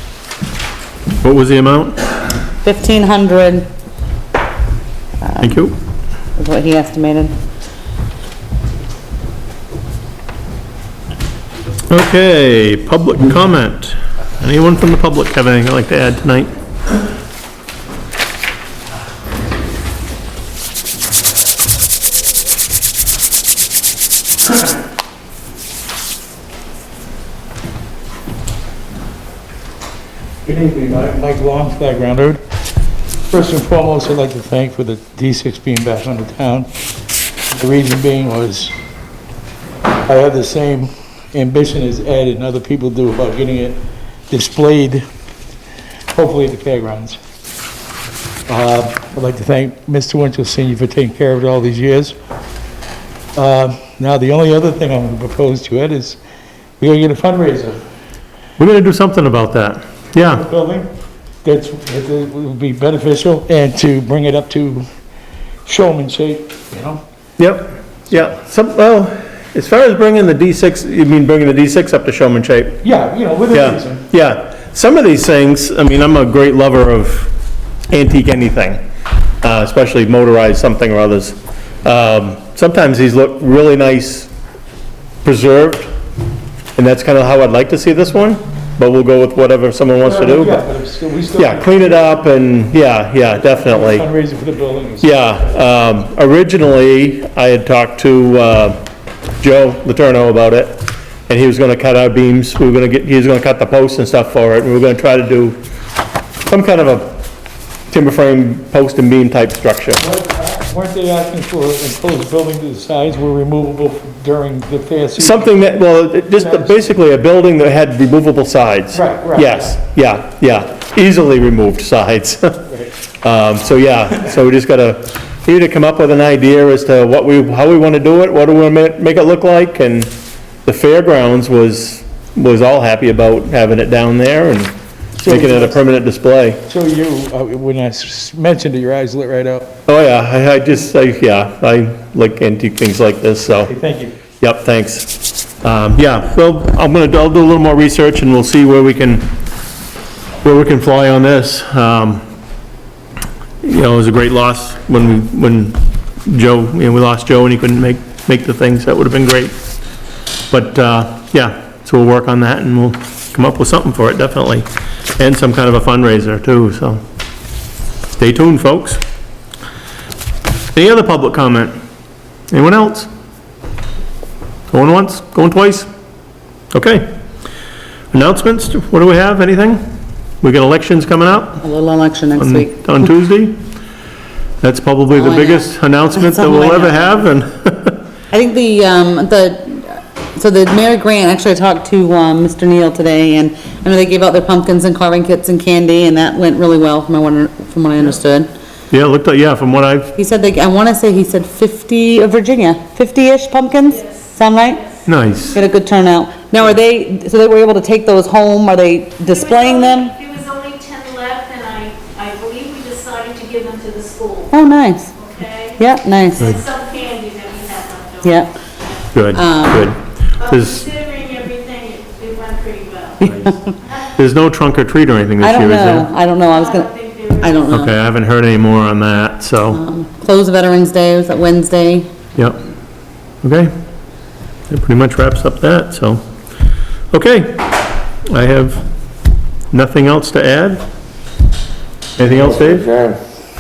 What was the amount? Fifteen hundred Thank you. is what he estimated. Okay, public comment. Anyone from the public have anything they'd like to add tonight? Good evening, Mike Mike Long, Flag Ground Road. First and foremost, I'd like to thank for the D6 being back on the town. The reason being was, I have the same ambition as Ed and other people do about getting it displayed, hopefully at the fairgrounds. Uh, I'd like to thank Mr. Winchell Senior for taking care of it all these years. Uh, Now, the only other thing I'm going to propose to Ed is, we gotta get a fundraiser We're gonna do something about that. Yeah, building that's, that would be beneficial and to bring it up to showman shape, you know? yep, yeah. Some, well, as far as bringing the D6, you mean bringing the D6 up to showman shape? Yeah, you know, with a Yeah, reason. yeah. Some of these things, I mean, I'm a great lover of antique anything, uh, especially motorized something or others. Um, Sometimes these look really nice preserved, and that's kind of how I'd like to see this one, but we'll go with whatever someone wants to do. Uh, Yeah, but- but it's still- we still. Yeah, clean it up and, yeah, yeah, definitely. Fundraiser for the building. is- Yeah, um, originally, I had talked to, uh, Joe Letourneau about it, and he was gonna cut our beams, we were gonna get, he was gonna cut the posts and stuff for it, and we were gonna try to do some kind of a timber frame post and beam type structure. Weren't they asking for enclosed building to the sides were removable during the fair season? Something that, well, it- just basically a building that had removable sides. Right, right, Yes, yeah, yeah, easily removed sides. Um, so yeah, so we just gotta, we need to come up with an idea as to what we, how we wanna do it, what do we wanna ma- make it look like, and the fairgrounds was, was all happy about having it down there and making it a permanent display. So you, uh, when I s- mentioned it, your eyes lit right up. Oh yeah, I, I just, I, yeah, I like antique things like this, so. Hey, thank you. Yep, thanks. Um, yeah, well, I'm gonna, I'll do a little more research and we'll see where we can, where we can fly on this. Um, you know, it was a great loss when we, when Joe, you know, we lost Joe and he couldn't make, make the things. That would have been great. But, uh, yeah, so we'll work on that and we'll come up with something for it, definitely. And some kind of a fundraiser too, so. Stay tuned, folks. Any other public comment? Anyone else? Going once, going twice? Okay. Announcements, what do we have, anything? We got elections coming up A little election next week. on on Tuesday. That's probably All the I know. biggest announcement that we'll That's all I ever know. have, and, I think the, um, the, so the Mary Grant, actually I talked to, um, Mr. Neal today and I know they gave out their pumpkins and carving kits and candy and that went really well from what, I- from what I understood. yeah, it looked like, yeah, from what I've, He said they, I wanna say he said fifty, of Virginia, fifty-ish pumpkins? Sound right? nice. Get a good turnout. Now, are they, so they were able to take those home? Are they displaying them? There was only 10 left, and I, I believe we decided to give them to the school, Oh, nice. okay? Yeah, nice. And some candy that we had left over. Yeah. Good, Um, good. But There's, considering everything, it- it went pretty well. there's no trunk or treat or anything I this don't year, is know. there? I don't know. I was I don't gonna, think there was I don't know. Okay, I haven't heard any more on that, so, Um, Close Veterans Day, was that Wednesday? yep. Okay. That pretty much wraps up that, so. Okay. I have nothing else to add. Anything else, Dave? Adjourn.